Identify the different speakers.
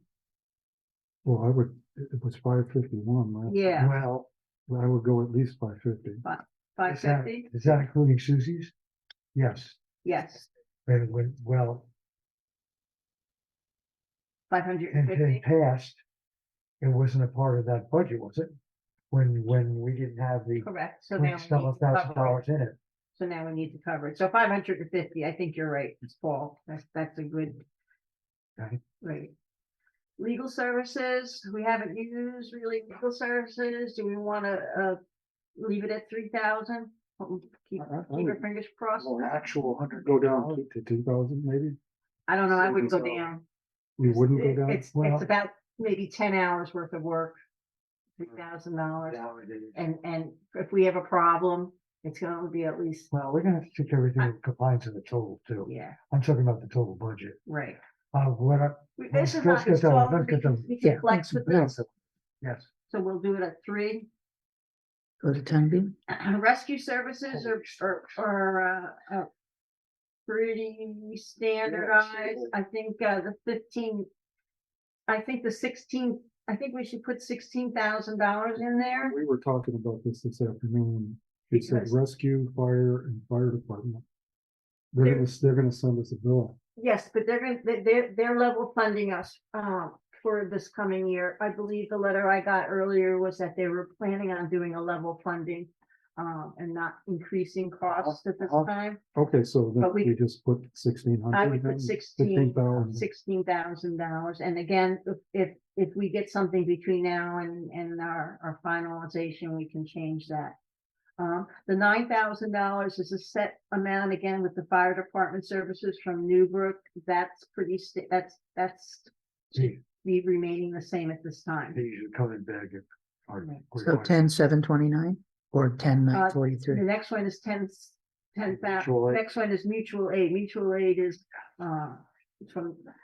Speaker 1: Well, I would, it it was five fifty-one, right?
Speaker 2: yeah,
Speaker 3: Well,
Speaker 1: I would go at least five fifty.
Speaker 2: five
Speaker 3: is that-
Speaker 2: fifty,
Speaker 3: is that including Susie's?
Speaker 1: Yes,
Speaker 2: yes,
Speaker 3: And when, well,
Speaker 2: five hundred and
Speaker 3: in, in
Speaker 2: fifty.
Speaker 3: past, it wasn't a part of that budget, was it? When, when we didn't have the
Speaker 2: Correct, so now. we need
Speaker 3: twenty-seven
Speaker 2: to
Speaker 3: thousand
Speaker 2: cover it.
Speaker 3: dollars in it.
Speaker 2: So now we need to cover it. So five hundred and fifty, I think you're right, it's Paul. That's, that's a good.
Speaker 3: Right.
Speaker 2: Right. Legal services, we haven't used really legal services. Do we wanna, uh, leave it at three thousand? Keep,
Speaker 1: I- I- I
Speaker 2: keep your
Speaker 1: would-
Speaker 2: fingers crossed.
Speaker 3: Oh. Well, actual hundred
Speaker 1: go down to- to two thousand maybe,
Speaker 2: I don't know, I wouldn't go
Speaker 3: savings
Speaker 2: down.
Speaker 1: you
Speaker 2: It's-
Speaker 1: wouldn't
Speaker 2: it-
Speaker 1: go down.
Speaker 2: It's,
Speaker 1: Well,
Speaker 2: it's about maybe ten hours worth of work. Three thousand dollars, and, and if we have a problem, it's gonna be at least,
Speaker 3: Well, we're gonna have to check everything in compliance of the total too.
Speaker 2: yeah,
Speaker 3: I'm talking about the total budget.
Speaker 2: right.
Speaker 3: Uh, what, I-
Speaker 2: We-
Speaker 3: Well,
Speaker 2: This is
Speaker 3: let's
Speaker 2: not,
Speaker 3: get
Speaker 2: it's
Speaker 3: that one,
Speaker 2: all-
Speaker 3: let's
Speaker 2: we
Speaker 3: get
Speaker 2: can
Speaker 3: them-
Speaker 2: we can
Speaker 3: yeah,
Speaker 2: flex with
Speaker 3: yeah.
Speaker 2: this,
Speaker 3: yes,
Speaker 2: so we'll do it at three.
Speaker 4: Go to time being.
Speaker 2: Rescue services are, are, are, uh, uh, pretty standardized, I think, uh, the fifteen. I think the sixteen, I think we should put sixteen thousand dollars in there.
Speaker 1: we were talking about this this afternoon, it said
Speaker 2: Because-
Speaker 1: rescue, fire and fire department. They're
Speaker 2: There-
Speaker 1: gonna, s- they're gonna send us a bill,
Speaker 2: Yes, but they're gonna, they- they're, they're level funding us, um, for this coming year. I believe the letter I got earlier was that they were planning on doing a level funding. Um, and not increasing costs at this
Speaker 1: Uh-huh.
Speaker 2: time,
Speaker 1: okay, so then
Speaker 2: But we-
Speaker 1: we just put sixteen hundred.
Speaker 2: I would put 16,
Speaker 3: Mm-hmm.
Speaker 1: thousand,
Speaker 2: sixteen thousand dollars. And again, if- if, if we get something between now and, and our, our finalization, we can change that. Um, the nine thousand dollars is a set amount again with the fire department services from Newbrook. That's pretty, sta- that's, that's be remaining the same at this time.
Speaker 3: These are coming back if. our
Speaker 2: Right.
Speaker 4: So
Speaker 3: requirements-
Speaker 4: ten, seven twenty-nine or ten,
Speaker 2: Uh,
Speaker 4: nine
Speaker 2: The
Speaker 4: forty-three.
Speaker 2: next one is ten, ten thousand,
Speaker 3: Mutual aid.
Speaker 2: next one is mutual aid, mutual aid is, uh, from,